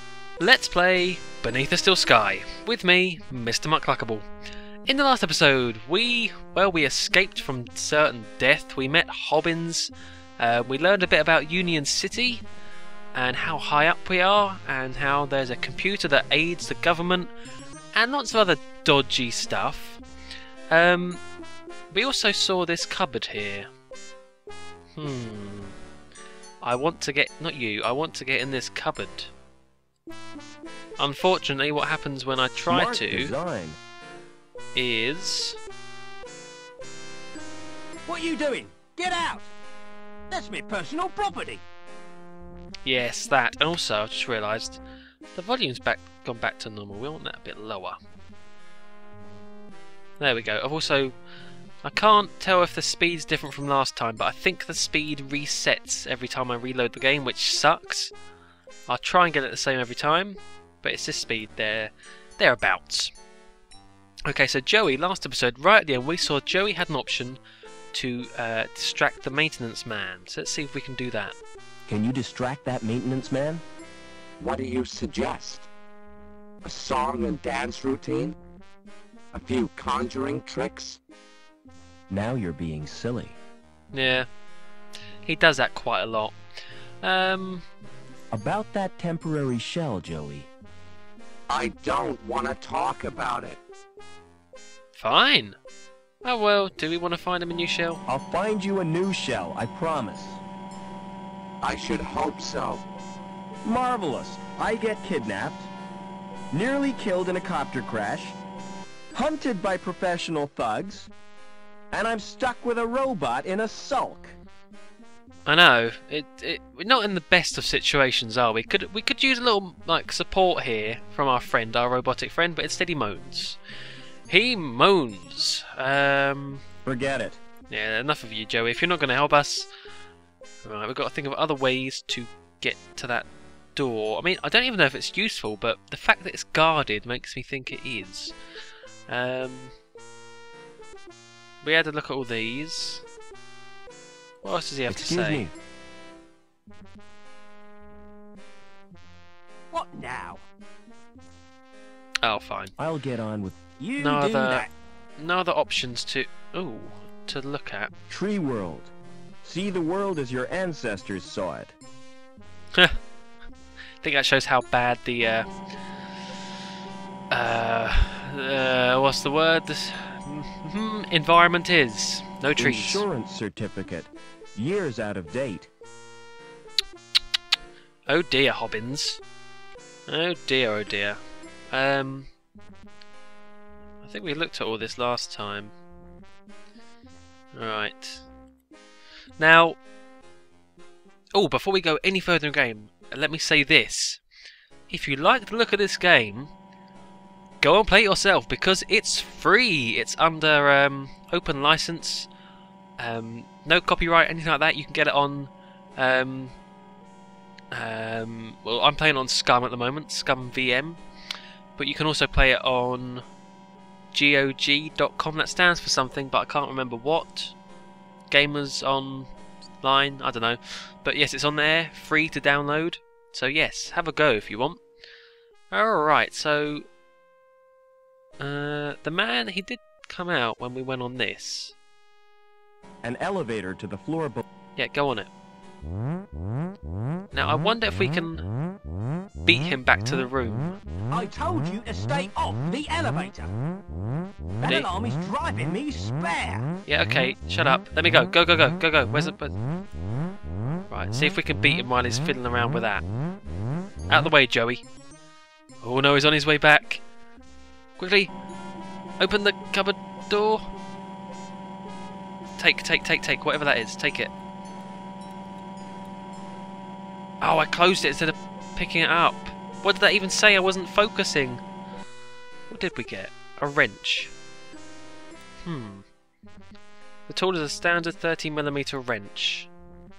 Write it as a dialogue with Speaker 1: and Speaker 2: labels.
Speaker 1: Let's play Beneath the Steel Sky with me, Mr. Muckluckable. In the last episode, we well we escaped from certain death. We met Hobbins. Uh, we learned a bit about Union City and how high up we are, and how there's a computer that aids the government, and lots of other dodgy stuff. Um, we also saw this cupboard here. Hmm. I want to get not you. I want to get in this cupboard. Unfortunately, what happens when I try
Speaker 2: Smart
Speaker 1: to
Speaker 2: design.
Speaker 1: is
Speaker 3: What are you doing? Get out! That's my personal property.
Speaker 1: yes that. And also, I just realised the volume's back gone back to normal. We want that a bit lower. There we go. I've also I can't tell if the speed's different from last time, but I think the speed resets every time I reload the game, which sucks. I'll try and get it the same every time, but it's this speed there, thereabouts. Okay, so Joey, last episode, right at the end, we saw Joey had an option to uh, distract the maintenance man. So let's see if we can do that.
Speaker 2: Can you distract that maintenance man?
Speaker 4: What do you suggest? A song and dance routine? A few conjuring tricks?
Speaker 2: Now you're being silly.
Speaker 1: Yeah, he does that quite a lot. Um,
Speaker 2: About that temporary shell, Joey.
Speaker 4: I don't want to talk about it.
Speaker 1: fine. Oh well, do we want to find him a new shell?
Speaker 2: I'll find you a new shell, I promise.
Speaker 4: I should hope so.
Speaker 2: Marvelous. I get kidnapped, nearly killed in a copter crash, hunted by professional thugs, and I'm stuck with a robot in a sulk.
Speaker 1: I know it, it. We're not in the best of situations, are we? Could we could use a little like support here from our friend, our robotic friend, but instead he moans. He moans. Um,
Speaker 2: Forget it.
Speaker 1: yeah, enough of you, Joey. If you're not going to help us, right, we've got to think of other ways to get to that door. I mean, I don't even know if it's useful, but the fact that it's guarded makes me think it is. Um, we had a look at all these. What else does he have
Speaker 2: Excuse
Speaker 1: to say?
Speaker 2: me.
Speaker 3: What now?
Speaker 1: Oh, fine.
Speaker 2: I'll get on with
Speaker 3: You
Speaker 1: No
Speaker 3: do
Speaker 1: other-
Speaker 3: that.
Speaker 1: No other options to oh to look at.
Speaker 2: Tree World. See the world as your ancestors saw it.
Speaker 1: I think that shows how bad the uh, uh, uh what's the word? Mhm, environment is. No trees.
Speaker 2: Insurance certificate. Years out of date.
Speaker 1: Oh dear, Hobbins. Oh dear, oh dear. Um, I think we looked at all this last time. Right. Now, oh, before we go any further in the game, let me say this. If you like the look of this game, go and play it yourself because it's free. It's under um, open license. Um, no copyright, anything like that. You can get it on um, um, well, I'm playing on SCUMM at the moment, ScummVM, but you can also play it on GOG.com. That stands for something, but I can't remember what. Gamers Online, I don't know. But yes, it's on there, free to download. So yes, have a go if you want. Alright, so. Uh, the man, he did come out when we went on this.
Speaker 2: An elevator to the floor below.
Speaker 1: Yeah, go on it. Now, I wonder if we can beat him back to the room.
Speaker 3: I told you to stay off the elevator. That
Speaker 1: Hey.
Speaker 3: alarm is driving me spare.
Speaker 1: Yeah, okay, shut up. Let me go. Go, go, go, go, go. Where's it? Right, see if we can beat him while he's fiddling around with that. Out of the way, Joey. Oh no, he's on his way back. Quickly, open the cupboard door. Take, take, take, take, whatever that is. Take it. Oh, I closed it instead of picking it up. What did that even say? I wasn't focusing. What did we get? A wrench. Hmm. The tool is a standard 30mm wrench.